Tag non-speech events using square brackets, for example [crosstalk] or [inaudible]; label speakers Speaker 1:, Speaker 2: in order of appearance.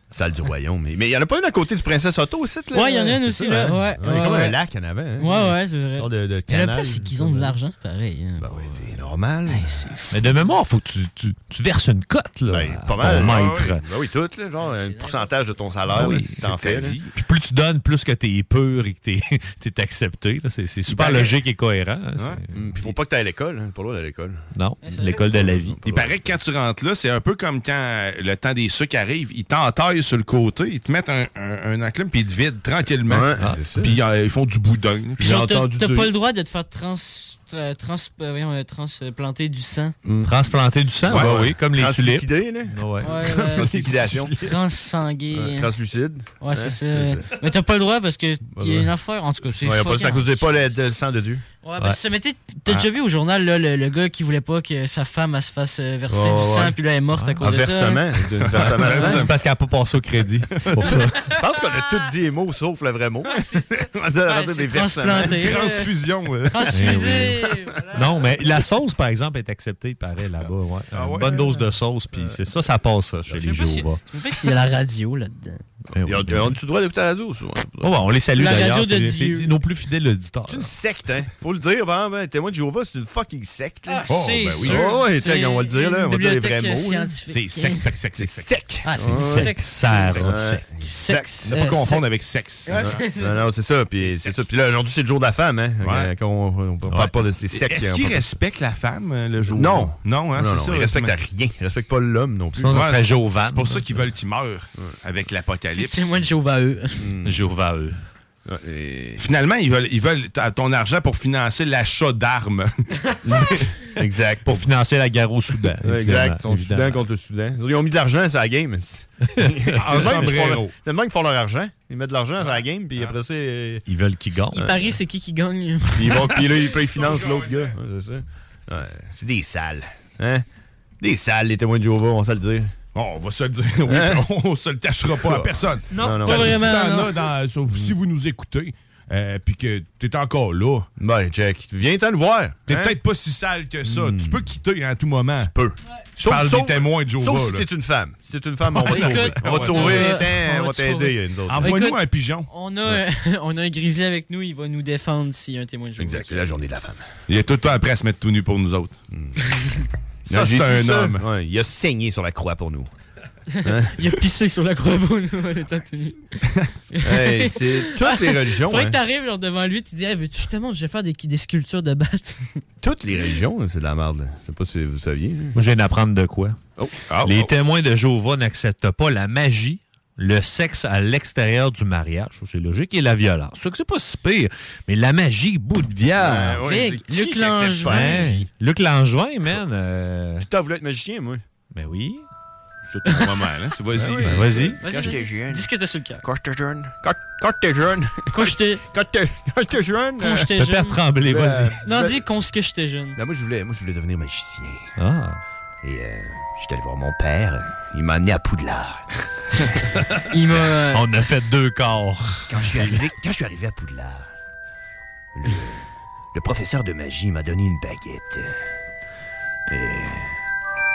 Speaker 1: Salle du royaume. Mais mais il y en a pas une à côté du Princesse Auto aussi, là?
Speaker 2: Ouais, il y en a une
Speaker 1: C'est
Speaker 2: aussi,
Speaker 1: ça,
Speaker 2: là.
Speaker 1: hein?
Speaker 2: Ouais,
Speaker 1: Il y a
Speaker 2: ouais,
Speaker 1: comme
Speaker 2: ouais.
Speaker 1: un lac en avant. hein?
Speaker 2: Ouais, ouais, c'est vrai.
Speaker 1: Genre de, de
Speaker 2: Mais le
Speaker 1: canal.
Speaker 2: pire, c'est qu'ils ont de l'argent, pareil. hein.
Speaker 1: Ben oui, c'est normal.
Speaker 2: Hey, c'est
Speaker 3: Mais de mémoire, faut que tu, tu, tu verses une cote, là.
Speaker 1: Ben,
Speaker 3: à
Speaker 1: pas mal.
Speaker 3: ton
Speaker 1: ouais,
Speaker 3: maître.
Speaker 4: Ah
Speaker 1: ouais. Ben oui, tout, là, genre un pourcentage de ton
Speaker 3: Ah
Speaker 1: salaire,
Speaker 3: oui,
Speaker 1: là, si t'en
Speaker 3: c'est
Speaker 1: fais.
Speaker 3: ta
Speaker 1: là.
Speaker 3: vie. Puis plus tu donnes, plus que t'es pur et que t'es [laughs] es accepté. là. C'est c'est super
Speaker 4: paraît-
Speaker 3: logique et cohérent. hein. C'est-
Speaker 1: Hum, Puis faut pas que t'ailles à l'école. hein. Pas loin d'aller à l'école.
Speaker 3: Non,
Speaker 2: Ouais, c'est
Speaker 3: l'école de la vie.
Speaker 4: Il paraît que quand tu rentres là, c'est un peu comme quand euh, le temps des sucres arrive. Ils t'entaillent sur le côté, ils te mettent un, un, un enclume puis ils te vident tranquillement.
Speaker 1: Ouais, c'est ça.
Speaker 4: Puis euh, ils font du boudin.
Speaker 2: Puis genre, t'as
Speaker 1: entendu
Speaker 2: t'as
Speaker 1: dire-
Speaker 2: pas le droit de te faire trans, tra- trans, euh, voyons, euh, transplanter du sang.
Speaker 3: Transplanter du sang,
Speaker 4: Ouais,
Speaker 3: bah
Speaker 4: ouais.
Speaker 3: oui, comme les tulipes.
Speaker 1: Transliquidé, là.
Speaker 3: Ah ouais.
Speaker 1: [laughs]
Speaker 2: Ouais,
Speaker 1: Transliquidation.
Speaker 2: Transsangué.
Speaker 1: Ben, Ouais,
Speaker 2: hein.
Speaker 1: Translucide.
Speaker 2: ouais, c'est ça.
Speaker 1: c'est
Speaker 2: Mais t'as pas le droit parce que il y a
Speaker 3: ouais.
Speaker 2: une affaire. En tout cas, c'est.
Speaker 1: Ouais, y a pas
Speaker 2: fucking-
Speaker 1: ça causait pas le le sang de Dieu.
Speaker 2: Ouais, parce que ça m'était- T'as déjà vu au journal là, le, le gars qui voulait pas que sa femme elle se fasse euh, verser
Speaker 1: Ouais,
Speaker 2: du
Speaker 1: ouais, Ah.
Speaker 2: sang,
Speaker 1: ouais.
Speaker 2: puis là elle est morte à
Speaker 1: Un
Speaker 2: cause de ça. hein.
Speaker 1: versement. d'un
Speaker 3: [laughs]
Speaker 1: versement de sang.
Speaker 3: C'est parce qu'elle n'a pas passé
Speaker 1: [laughs]
Speaker 3: au crédit. C'est pour ça.
Speaker 1: Je pense qu'on a tous dit les mots sauf le vrai mot. [laughs] On a dit
Speaker 2: Ouais,
Speaker 1: rentrer
Speaker 2: c'est
Speaker 1: des versements. Eh
Speaker 2: transplanté, là.
Speaker 4: Transfusion. ouais.
Speaker 2: Transfusé. voilà.
Speaker 3: Non, mais la sauce, par exemple, est acceptée, pareil, là-bas. ouais.
Speaker 4: Ah
Speaker 3: Une
Speaker 4: ouais?
Speaker 3: bonne dose de sauce, puis c'est ça, ça passe ça, chez les
Speaker 2: Je sais pas si-
Speaker 3: Jéhovah.
Speaker 2: je sais pas s'il y a la radio là-dedans.
Speaker 3: Eh
Speaker 1: Ils ont- ils ont du droit d'écouter la radio, souvent.
Speaker 3: Oh, bon, on les salue d'ailleurs. c'est- c'est Nos plus fidèles auditeurs.
Speaker 1: C'est une secte, hein. Faut le dire, ben, ben, témoin de Jéhovah, c'est une fucking secte. là.
Speaker 3: Ah, c'est
Speaker 1: oui.
Speaker 3: sûr.
Speaker 1: Oh, ouais,
Speaker 3: C'est
Speaker 1: check, on va le dire, là. On va
Speaker 3: une
Speaker 1: dire les vrais mots.
Speaker 3: bibliothèque
Speaker 1: là.
Speaker 3: scientifique. C'est Ah, sec, sec, sec,
Speaker 1: C'est
Speaker 3: sec.
Speaker 1: sec.
Speaker 3: Ah, c'est
Speaker 1: Ouais.
Speaker 3: sec, ça,
Speaker 1: Ouais.
Speaker 3: sec. Sec.
Speaker 1: Sec.
Speaker 3: Ne pas Euh, confondre sec. avec sexe. Ouais,
Speaker 1: Non,
Speaker 3: c'est-
Speaker 1: non, non, c'est ça. Puis c'est ça. Puis là, aujourd'hui, c'est le jour de la femme, hein. Euh, Quand on, on parle pas de ces sectes.
Speaker 4: Est-ce
Speaker 1: on parle
Speaker 4: qu'il
Speaker 1: pas de-
Speaker 4: respecte la femme, euh, le jour?
Speaker 1: Non.
Speaker 4: Non, hein,
Speaker 1: Non, non,
Speaker 4: c'est ça.
Speaker 1: il respecte à rien. Il respecte pas l'homme non plus.
Speaker 4: Sinon, ça
Speaker 1: Ouais.
Speaker 4: serait Jovan. C'est pour ça
Speaker 1: Ouais.
Speaker 4: qu'ils veulent qu'il meure avec l'apocalypse.
Speaker 2: C'est moi de Jéhovah E. eux.
Speaker 3: Jéhovah eux.
Speaker 4: Finalement, ils veulent, ils veulent ta- ton argent pour financer l'achat d'armes.
Speaker 1: exact.
Speaker 3: Pour financer la guerre au Soudan.
Speaker 1: Ouais,
Speaker 3: évidemment,
Speaker 1: exact. Ils sont
Speaker 3: évidemment. Ah,
Speaker 1: Soudan contre le Soudan. Ils ont mis de l'argent sur la game. C'est le même qu'ils font leur-
Speaker 3: sombrero.
Speaker 1: c'est le même qu'ils font leur argent. Ils mettent de l'argent sur la game, puis après ça. euh,
Speaker 3: Ils veulent qu'ils gagnent.
Speaker 2: Il parie c'est qui qui [laughs] gagne.
Speaker 1: Puis, ils vont, puis là, ils, puis ils financent l'autre gars. Ouais, c'est ça. Ouais, c'est des sales. Hein? Des sales, les témoins de Jéhovah, on va se le dire.
Speaker 4: on va se le dire. Oui, on se le cachera pas à personne.
Speaker 1: Non, Non, non.
Speaker 4: Fait que
Speaker 1: pas
Speaker 4: si
Speaker 1: vraiment,
Speaker 4: t'en
Speaker 1: non.
Speaker 4: as dans- sauf si vous nous écoutez, euh, puis que t'es encore là.
Speaker 1: Ben, Jack, viens t'en voir.
Speaker 4: T'es
Speaker 1: hein?
Speaker 4: peut-être pas si sale que ça. Tu peux quitter hein, à tout moment. Tu
Speaker 1: peux.
Speaker 4: Je parle
Speaker 1: Sauf-
Speaker 4: des témoins de Jova.
Speaker 1: Sauf si
Speaker 4: là. Ah,
Speaker 1: t'es une femme. Si t'es une femme, on va te
Speaker 4: Ouais,
Speaker 1: sauver.
Speaker 4: écoute,
Speaker 1: On va te
Speaker 4: on va-
Speaker 1: sauver.
Speaker 4: on va-
Speaker 1: Attends,
Speaker 4: on
Speaker 1: on
Speaker 4: va
Speaker 1: va
Speaker 4: te
Speaker 1: t'aider,
Speaker 4: sauver.
Speaker 1: nous autres.
Speaker 4: Envoie-nous
Speaker 2: Écoute,
Speaker 4: un pigeon.
Speaker 2: On a, [laughs] on a un grisier avec nous, il va nous défendre s'il y a un témoin de Jéhovah. E.
Speaker 1: Exact, c'est la journée de la femme.
Speaker 4: Il est tout le temps prêt à se mettre tout nu pour nous autres.
Speaker 1: Ça,
Speaker 4: Non, juste
Speaker 1: j'ai su
Speaker 4: Hmm. un
Speaker 1: ça.
Speaker 4: homme.
Speaker 1: Ouais, il a saigné sur la croix pour nous.
Speaker 2: il a pissé sur la croix pour nous en étant tout nu.
Speaker 1: [laughs] Hey, c'est toutes les religions,
Speaker 2: Faudrait
Speaker 1: hein.
Speaker 2: que t'arrives genre, devant lui, tu dis hey, veux-tu justement, je vais faire des, des sculptures de batte.
Speaker 1: Toutes les religions, là, c'est de la merde. là. Je sais pas si vous saviez. là.
Speaker 3: Moi, je viens d'apprendre de quoi.
Speaker 4: Ah,
Speaker 3: Les
Speaker 1: oh.
Speaker 3: témoins de Jéhovah n'acceptent pas la magie, le sexe à l'extérieur du mariage, ça, c'est logique, et la violence. C'est que c'est pas si pire, mais la magie, bout de viande.
Speaker 1: Ouais, ouais, Big, c'est qui Luc qui
Speaker 4: Ben
Speaker 1: accepte pas la Langevin.
Speaker 3: Hein,
Speaker 1: magie?
Speaker 3: Luc Langevin, man. euh,
Speaker 1: Putain, voulu être magicien, moi.
Speaker 3: Ben oui.
Speaker 1: C'est
Speaker 4: ton moment, hein? C'est- vas-y.
Speaker 1: Ben oui.
Speaker 3: Ben, vas-y.
Speaker 1: Quand j'étais jeune.
Speaker 2: Dis ce que t'as sur le cœur.
Speaker 1: Quand j'étais jeune. Quand quand j'étais jeune.
Speaker 2: Quand j'étais.
Speaker 1: Quand j'étais quand j'étais jeune.
Speaker 2: Quand j'étais jeune.
Speaker 1: Ben,
Speaker 2: Non,
Speaker 1: ben,
Speaker 2: dis qu'on ce que j'étais jeune.
Speaker 1: ben, moi, je voulais, moi, je voulais devenir magicien.
Speaker 3: Ah.
Speaker 1: Et euh, j'étais allé voir mon père. Il m'a amené à Poudlard.
Speaker 2: Il m'a.
Speaker 3: On a fait deux corps.
Speaker 1: Quand je suis arrivé, quand je suis arrivé à Poudlard, le, le professeur de magie m'a donné une baguette. Et...